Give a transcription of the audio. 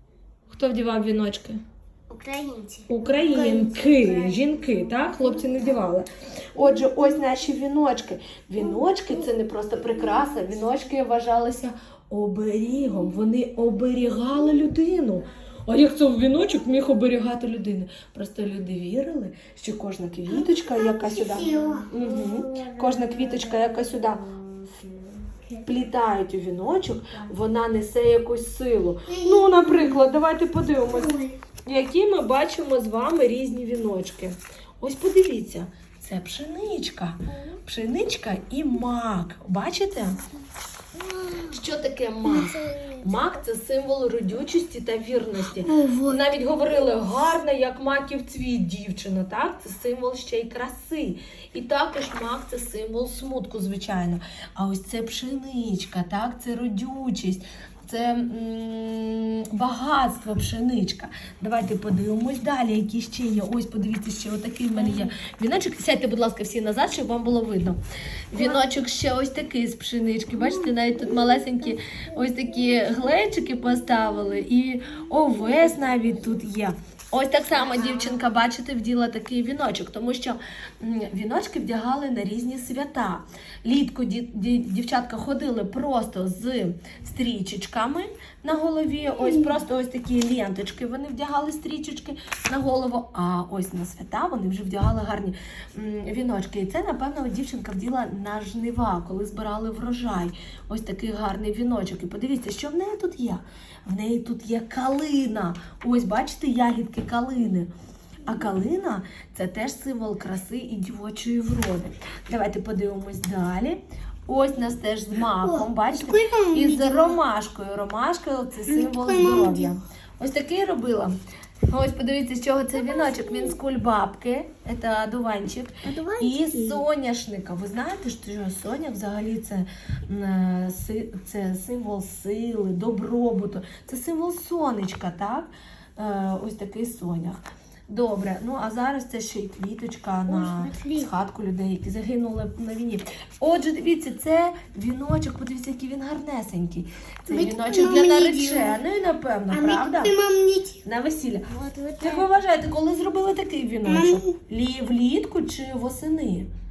Хто вдівав віночки? Українці. Українки, жінки, так? Хлопці не вдівали. Отже, ось наші віночки. Віночки це не просто прикраса. Віночки вважалися оберігом. Вони оберігали людину. А як це віночок міг оберігати людину? Просто люди вірили, що кожна квіточка, яка сюди, Угу. кожна квіточка, яка сюди вплітають у віночок, вона несе якусь силу. Ну, наприклад, давайте подивимось які ми бачимо з вами різні віночки. Ось подивіться, це пшеничка. Пшеничка і мак. Бачите? Що таке мак? Мак це символ родючості та вірності. Навіть говорили гарна, як маків цвіт дівчина, так? Це символ ще й краси. І також мак це символ смутку, звичайно. А ось це пшеничка, так? Це родючість. Це багатство пшеничка. Давайте подивимось далі, які ще є. Ось подивіться, ще отакий в мене є віночок. Сядьте, будь ласка, всі назад, щоб вам було видно. Віночок ще ось такий з пшенички. Бачите, навіть тут малесенькі ось такі глечики поставили, і овес навіть тут є. Ось так само дівчинка, бачите, вділа такий віночок, тому що віночки вдягали на різні свята. Літку ді- ді- дівчатка ходили просто з стрічечками на голові. Ось просто ось такі ленточки. Вони вдягали стрічечки на голову. А ось на свята вони вже вдягали гарні віночки. І це, напевно, дівчинка вділа на жнива, коли збирали врожай. Ось такий гарний віночок. І подивіться, що в неї тут є. В неї тут є калина. Ось, бачите, ягідки калини. А калина це теж символ краси і дівочої вроди. Давайте подивимось далі. Ось нас теж з маком, бачите? І з ромашкою. Ромашка це символ здоров'я. Ось такий робила. Ось подивіться, з чого це віночок. Він з кульбабки, це одуванчик. І з соняшника. Ви знаєте, що соня взагалі це, це символ сили, добробуту. Це символ сонечка, так? Е, Ось такий сонях. Добре, ну а зараз це ще й квіточка на згадку людей, які загинули на війні. Отже, дивіться, це віночок, подивіться, який він гарнесенький. Це Ми віночок для нареченої, напевно, А правда? На весілля. Як ви вважаєте, коли зробили такий віночок? Лі влітку чи восени?